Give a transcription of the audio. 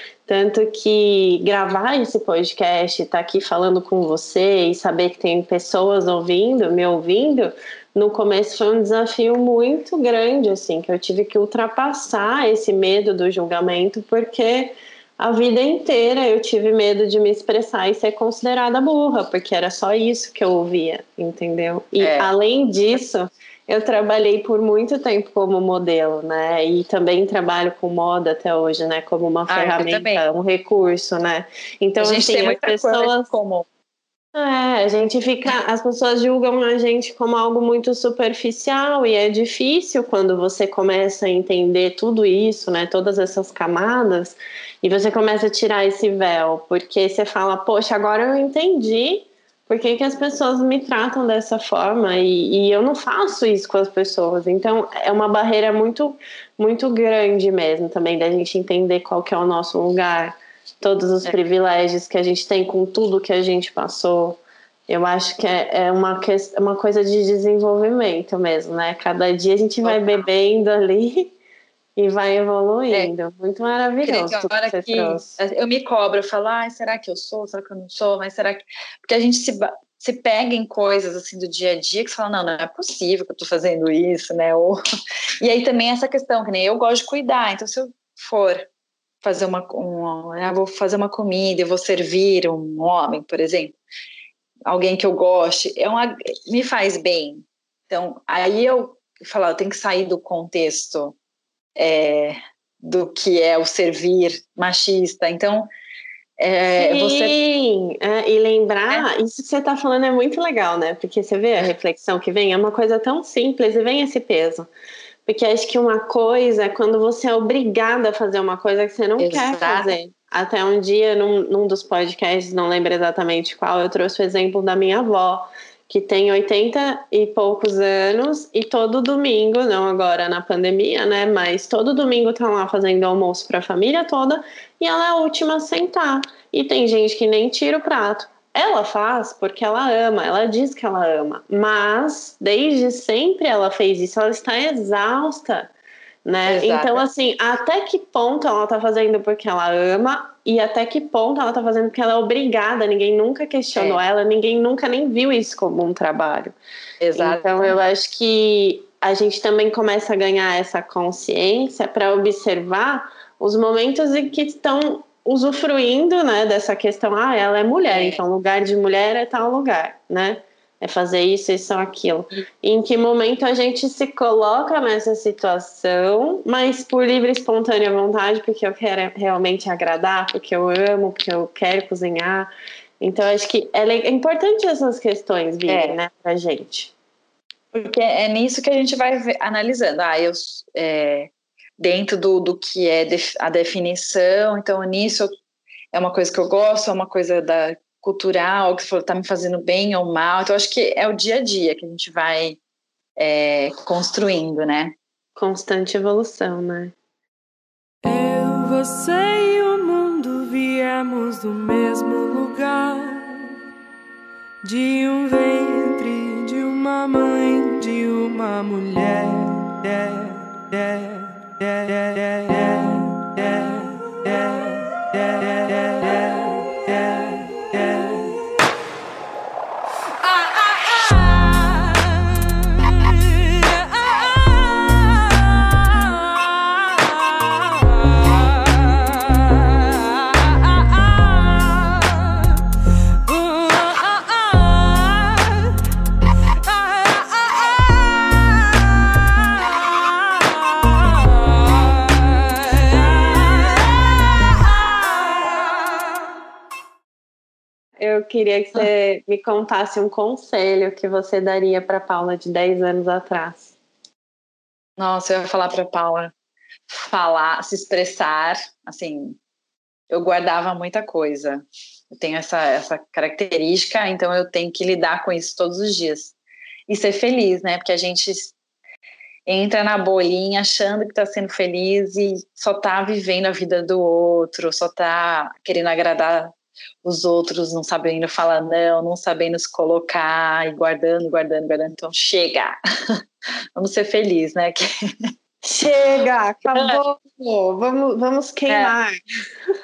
Tanto que gravar esse podcast, estar tá aqui falando com você e saber que tem pessoas ouvindo, me ouvindo, no começo foi um desafio muito grande, assim, que eu tive que ultrapassar esse medo do julgamento, porque a vida inteira eu tive medo de me expressar e ser considerada burra, porque era só isso que eu ouvia, entendeu? E é. além disso, eu trabalhei por muito tempo como modelo, né? E também trabalho com moda até hoje, né? Como uma ah, ferramenta, um recurso, né? Então, a gente assim, tem muita as pessoas. Como... É, a gente fica. As pessoas julgam a gente como algo muito superficial e é difícil quando você começa a entender tudo isso, né? Todas essas camadas, e você começa a tirar esse véu, porque você fala, poxa, agora eu entendi por que, que as pessoas me tratam dessa forma e, e, eu não faço isso com as pessoas. Então é uma barreira muito, muito grande mesmo também da gente entender qual que é o nosso lugar, todos os é. privilégios que a gente tem com tudo que a gente passou. Eu acho que é, é uma, é uma coisa de desenvolvimento mesmo, né? Cada dia a gente vai bebendo ali e vai evoluindo. É. Muito maravilhoso. Agora que, que eu me cobro, eu falo, ah, será que eu sou? Será que eu não sou? Mas será que. Porque a gente se, se pega em coisas assim do dia a dia que você fala, não, não é possível que eu tô fazendo isso, né? Ou... E aí também essa questão, que nem eu gosto de cuidar, então se eu for fazer uma, um, eu vou fazer uma comida, eu vou servir um homem, por exemplo, alguém que eu goste, é uma, me faz bem. Então, aí eu falo, eu tenho que sair do contexto é, do que é o servir machista. Então, é, Sim, você... é, e lembrar, é. isso que você está falando é muito legal, né? Porque você vê a reflexão que vem, é uma coisa tão simples e vem esse peso. Porque acho que uma coisa é quando você é obrigada a fazer uma coisa que você não Exato. quer fazer. Até um dia, num, num dos podcasts, não lembro exatamente qual, eu trouxe o exemplo da minha avó que tem 80 e poucos anos e todo domingo, não agora na pandemia, né? Mas todo domingo tá lá fazendo almoço para a família toda e ela é a última a sentar. E tem gente que nem tira o prato. Ela faz porque ela ama, ela diz que ela ama, mas desde sempre ela fez isso, ela está exausta né? Exato. Então, assim, até que ponto ela tá fazendo porque ela ama e até que ponto ela tá fazendo porque ela é obrigada, ninguém nunca questionou é. ela, ninguém nunca nem viu isso como um trabalho. Exato. Então, eu acho que a gente também começa a ganhar essa consciência para observar os momentos em que estão usufruindo, né, dessa questão, ah, ela é mulher, é. então lugar de mulher é tal lugar, né? É fazer isso, isso aquilo. Em que momento a gente se coloca nessa situação, mas por livre e espontânea vontade, porque eu quero realmente agradar, porque eu amo, porque eu quero cozinhar. Então, acho que é importante essas questões virem, é. né, pra gente. Porque é nisso que a gente vai analisando. Ah, eu. É, dentro do, do que é a definição, então nisso é uma coisa que eu gosto, é uma coisa da, cultural, que está me fazendo bem ou mal. Então, acho que é o dia a dia que a gente vai é, construindo, né? Constante evolução, né? Eu, você e o mundo viemos do mesmo lugar de um ventre, de uma mãe, de uma mulher. É, é, é, yeah. Eu queria que você me contasse um conselho que você daria para Paula de 10 anos atrás. Nossa, eu ia falar para Paula falar, se expressar, assim, eu guardava muita coisa. Eu tenho essa, essa característica, então eu tenho que lidar com isso todos os dias. E ser feliz, né? Porque a gente entra na bolinha achando que está sendo feliz e só está vivendo a vida do outro, só está querendo agradar os outros, não sabendo falar não, não sabendo se colocar e guardando, guardando, guardando. Então chega, vamos ser felizes, né? Chega, acabou, vamos, vamos queimar. É.